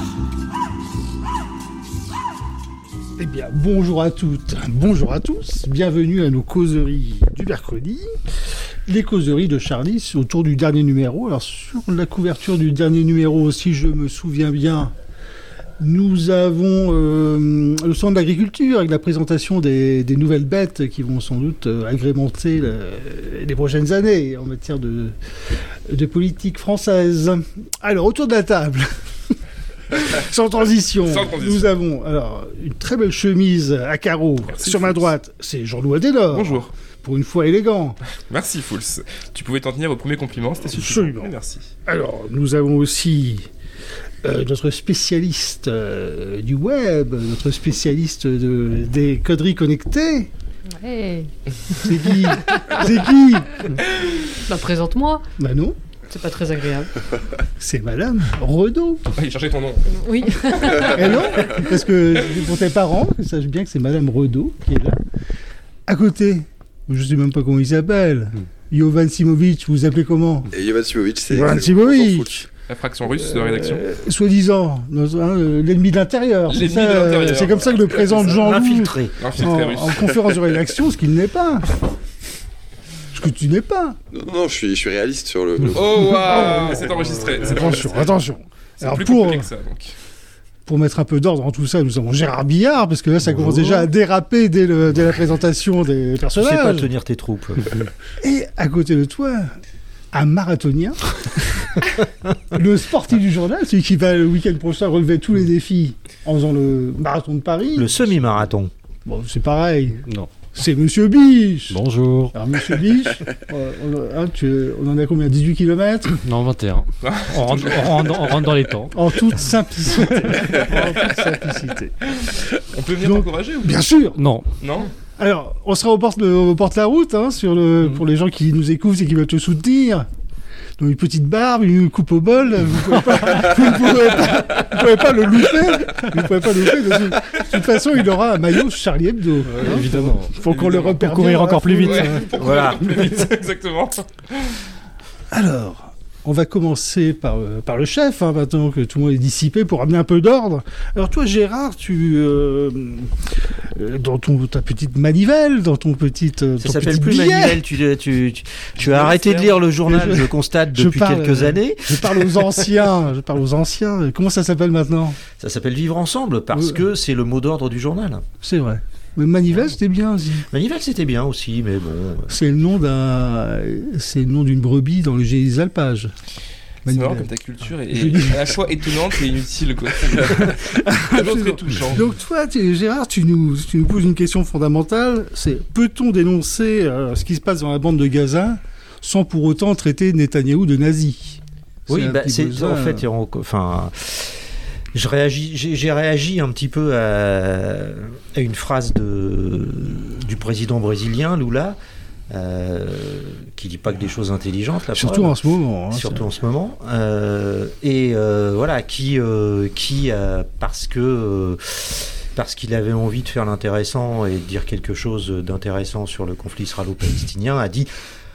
Eh bien, bonjour à toutes, bonjour à tous, bienvenue à nos causeries du mercredi. Les causeries de Charlie c'est autour du dernier numéro. Alors, sur la couverture du dernier numéro, si je me souviens bien, nous avons euh, le centre de l'agriculture avec la présentation des, des nouvelles bêtes qui vont sans doute euh, agrémenter le- les prochaines années en matière de, de politique française. Alors, autour de la table. Sans transition, Sans transition. nous avons alors une très belle chemise à carreaux. Merci, Sur ma Fritz. droite, c'est Jean-Louis Adenor. Bonjour. Pour une fois élégant. Merci Fouls. Tu pouvais t'en tenir au premier compliment, c'était suffisant. Absolument. Et Merci. Alors, nous avons aussi euh, notre spécialiste euh, du web, notre spécialiste de, des conneries connectées. Hey, C'est qui C'est qui bah présente-moi, Bah non, c'est pas très agréable. c'est Madame Renaud. Ah, il cherchait ton nom. Oui, Eh non Parce que pour tes parents, sache bien que c'est Madame Renaud qui est là. À côté, je sais même pas comment il s'appelle. Jovan Simovic, vous vous appelez comment Et Yovan Simovic, c'est. Jovan c'est- Eh, on s'en fout. Simovic La fraction russe de la rédaction. Euh, Soi-disant, dans- hein, euh, l'ennemi de l'intérieur. c'est L'ennemi ça, de euh, l'intérieur. C'est comme ça que le présente Jean-Louis. Infiltré. Infiltré en, russe. en conférence de rédaction, ce qu'il n'est pas. Ce que tu n'es pas. Non, non, non, je suis, je suis réaliste sur le. le- Oh waouh, c'est enregistré. C'est Attention, attention. c'est euh, Alors plus pour, euh, compliqué que ça donc. pour mettre un peu d'ordre en tout ça, nous avons Gérard Billard, parce que là, ça commence déjà à déraper dès, le- dès la présentation des Tu sais pas personnages. tenir tes troupes. Et à côté de toi, un marathonien, le sportif du journal, celui qui va le week-end prochain relever tous les défis en faisant le marathon de Paris. Le semi-marathon. Bon, c'est pareil. Non. C'est Monsieur Biche. Bonjour. Alors, Monsieur Biche, euh, on, hein, tu- on en a combien 18 km Non, 21. On rentre, on rentre- on rentre dans les temps. En toute simplicité. en toute simplicité. On peut venir Donc- t'encourager ou Bien sûr. Non. Non Alors, on sera au porte, au porte la route hein, sur Mm. le, pour les gens qui nous écoutent et qui veulent te soutenir. Donc une petite barbe, une coupe au bol, vous pouvez pas, vous pouvez pas, vous pouvez pas le louper. Vous pouvez pas le louper. De toute, de toute façon, il aura un maillot Charlie Hebdo. hein. Évidemment. Faut qu'on le évidemment. repère. Pour courir bien, encore hein, plus faut- vite. ouais. Ouais, pour Voilà. courir plus vite, exactement. Alors, on va commencer par, euh, par le chef, hein, maintenant que tout le monde est dissipé, pour amener un peu d'ordre. Alors toi, Gérard, tu... euh, euh, dans ton, ta petite manivelle, dans ton petit... euh, Ça ton s'appelle petit plus billet, manuel. Tu, tu, tu, tu as arrêté de lire le journal, je, constate, je depuis parle, quelques euh, années. Je parle aux anciens, je parle aux anciens. Comment ça s'appelle maintenant Ça s'appelle Vivre Ensemble parce Oui. que c'est le mot d'ordre du journal. C'est vrai. Mais manivelle, c'était bien aussi. Manivelle, c'était bien aussi, mais bon. C'est le nom d'un, c'est le nom d'une brebis dans le génie des alpages. C'est marrant Manivelle. comme ta culture est, Je est dis- à la fois étonnante et inutile quoi. C'est toujours très touchant. Donc toi, tu- Gérard, tu nous, tu nous poses une question fondamentale, c'est peut-on dénoncer euh, ce qui se passe dans la bande de Gaza sans pour autant traiter Netanyahou de nazi Oui, un bah, petit c'est besoin, en fait, on- enfin, je réagis, j'ai j'ai réagi un petit peu à, à une phrase de, du président brésilien Lula, euh, qui dit pas que des choses intelligentes. La surtout preuve. en ce moment. hein, surtout en ce moment. Euh, et euh, voilà, qui, euh, qui euh, parce que euh, parce qu'il avait envie de faire l'intéressant et de dire quelque chose d'intéressant sur le conflit israélo-palestinien, a dit.